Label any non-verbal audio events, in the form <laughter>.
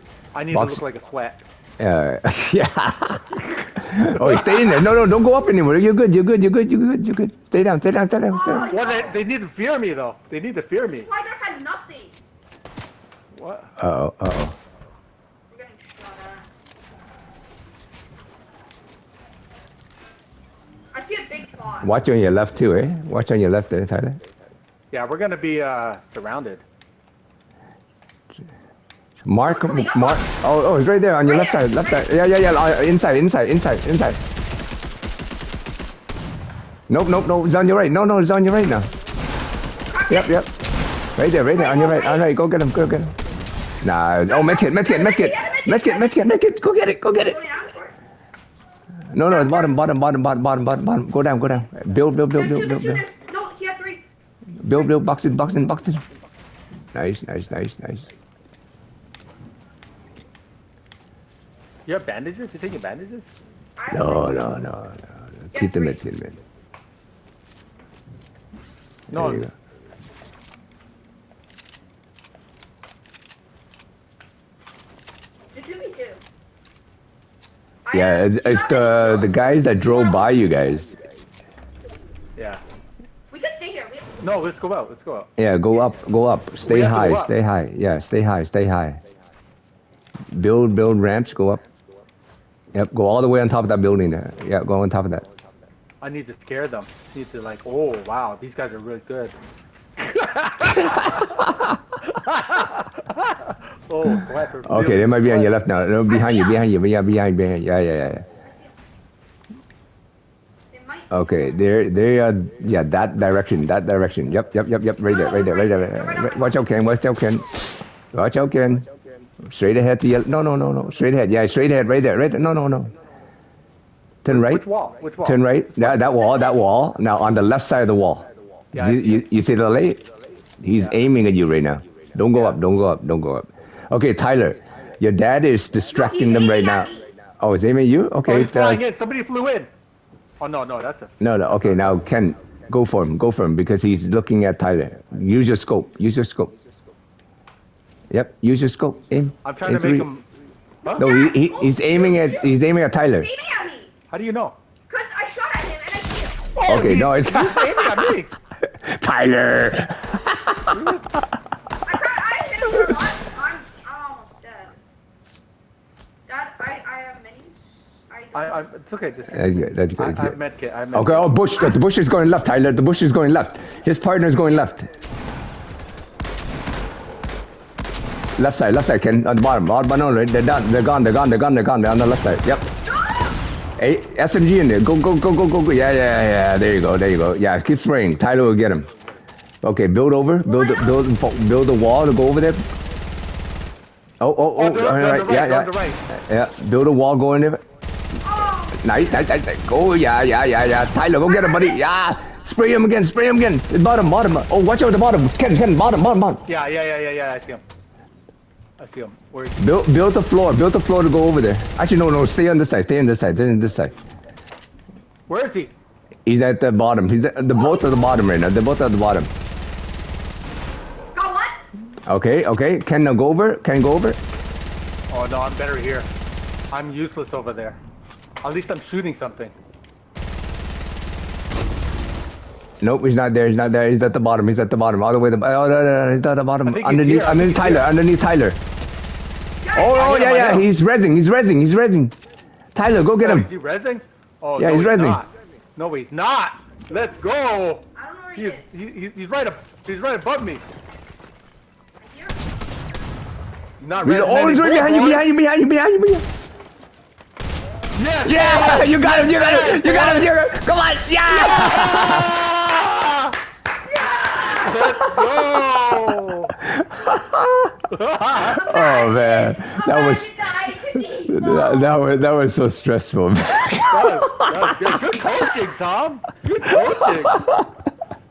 I need Box- to look like a sweat. Uh, <laughs> yeah. oh, stay in there. No, no, don't go up anymore. You're good. You're good. You're good. You're good. You're good. Stay down. Stay down. Stay down. Stay down. Well, they, they need to fear me though. They need to fear me. Spider had nothing. What? Uh oh. Uh oh. We're getting shot at. I see a big bot. Watch on your left too, eh? Watch on your left there, Tyler. Yeah, we're gonna be uh, surrounded. Mark, Mark. Oh, oh, it's right there on your left side. Left side. Yeah, yeah, yeah. uh, Inside, inside, inside, inside. Nope, nope, no. It's on your right. No, no, it's on your right now. Yep, yep. Right there, right there, on your right. All right, go get him, go get him. Nah, oh, medkit, medkit, medkit, medkit, medkit, medkit. Go get it, go get it. Go for it. No, no, bottom, bottom, bottom, bottom, bottom, bottom, bottom. Go down, go down. Build, build, build, build, build, build. No, he had three. Build, build, box it, box it, box it. Nice, nice, nice, nice. You have bandages? You taking bandages? I have No, no, no, no. Keep the mid, keep the mid. No. There you just- It's a 2v2. I Yeah, it's, it's you have the the guys that drove by you guys. Yeah. We could stay here. We, No, let's go out. Let's go out. Yeah, go up, go up. Stay high, up. stay high. Yeah, stay high, stay high. Build, build ramps, go up. Yep, go all the way on top of that building there. Yeah, go on top of that. I need to scare them. need to like, oh wow, these guys are really good. <laughs> oh, sweat. Okay, really they might be on your left now. No, behind you, behind you, yeah, behind, behind. Yeah, yeah, yeah. yeah. I see him. They might. Okay, they're they are uh, yeah that direction, that direction. Yep, yep, yep, yep. Right there, right there, right there. Right there. Watch out, Ken. Watch out, Ken. Watch out, Ken. Straight ahead to your no, no, no, no. Straight ahead. Yeah, straight ahead. Right there, right there. No, no, no. Turn right. Which wall? Which wall? Turn right. Yeah, that wall, that wall. Now on the left side of the wall. Yeah, you, see you, you see the light? He's aiming at you right now. Don't go up. Don't go up. Don't go up. Okay, Tyler, your dad is distracting them right now. Oh, he's aiming at you? Oh, Okay. he's uh, flying in. Somebody flew in. Oh no, no, that's a. no, no. Okay, now Ken, go for him. Go for him because he's looking at Tyler. Use your scope. Use your scope. Yep. Use your scope. Aim. I'm trying Aim to make him. Huh? No, he, he, he's aiming at he's aiming at Tyler. He's aiming at me. How do you know? Because I shot at him and I see him. Oh, Okay, he- no, it's- he's aiming at me. <laughs> Tyler. I I hit him a lot. I'm, I'm almost dead. Dad, I, I have minis. I, I, I, it's okay. Just. That's good. That's good. I, That's I have medkit. I have medkit. Okay, oh, Bush. The Bush is going left, Tyler. The Bush is going left. His partner's going left. Left side, left side, Ken. On the bottom. Bottom, no, right? They're done. They're gone. They're gone. They're gone. They're gone. They're on the left side. Yep. Hey, SMG in there. Go, go, go, go, go, go. Yeah, yeah, yeah. There you go. There you go. Yeah, keep spraying. Tyler will get him. Okay, build over. Build, build, build a wall to go over there. Oh, oh, oh. Oh, they're- all right. Yeah, yeah. the right. Yeah, build a wall going there. Oh, Nice, nice, nice, nice. Go, yeah, yeah, yeah, yeah. Tyler, go get him, buddy. Yeah. Spray him again, spray him again. Bottom, bottom. Oh, watch out the bottom. Ken, Ken, bottom, bottom, bottom. Yeah, yeah, yeah, yeah, yeah. I see him. I see him. Where is he? Build, build the floor, build the floor to go over there. Actually, no, no, stay on this side, stay on this side, stay on this side. Where is he? He's at the bottom. He's at the both at the bottom right now. They're both at the bottom. got what? Okay, okay. Ken now go over. Ken, go over. Oh no, I'm better here. I'm useless over there. At least I'm shooting something. Nope, he's not there. He's not there. He's at the bottom. He's at the bottom. All the way to the. Oh, no, no, no, he's at the bottom. I think he's Underneath. I underneath think he's Tyler. Underneath Tyler. Guys, Oh, oh, yeah, yeah. He's rezzing. He's rezzing. He's rezzing. Tyler, go get Oh, him. is he rezzing? Oh, Yeah, no, he's rezzing. Not. No, he's not. Let's go. I don't know where he He's is. he, he- he's right up. He's right above me. I hear him. Not He's- Oh, he's right behind you, behind you, behind you, behind you, behind you. Yes. Yeah, you got him, you got him, you got him, you got him. Come on, yeah. Let's go. Oh man, that was to die to deep. that, that was that was so stressful. That was, that was good. Good coaching, Tom. Good coaching.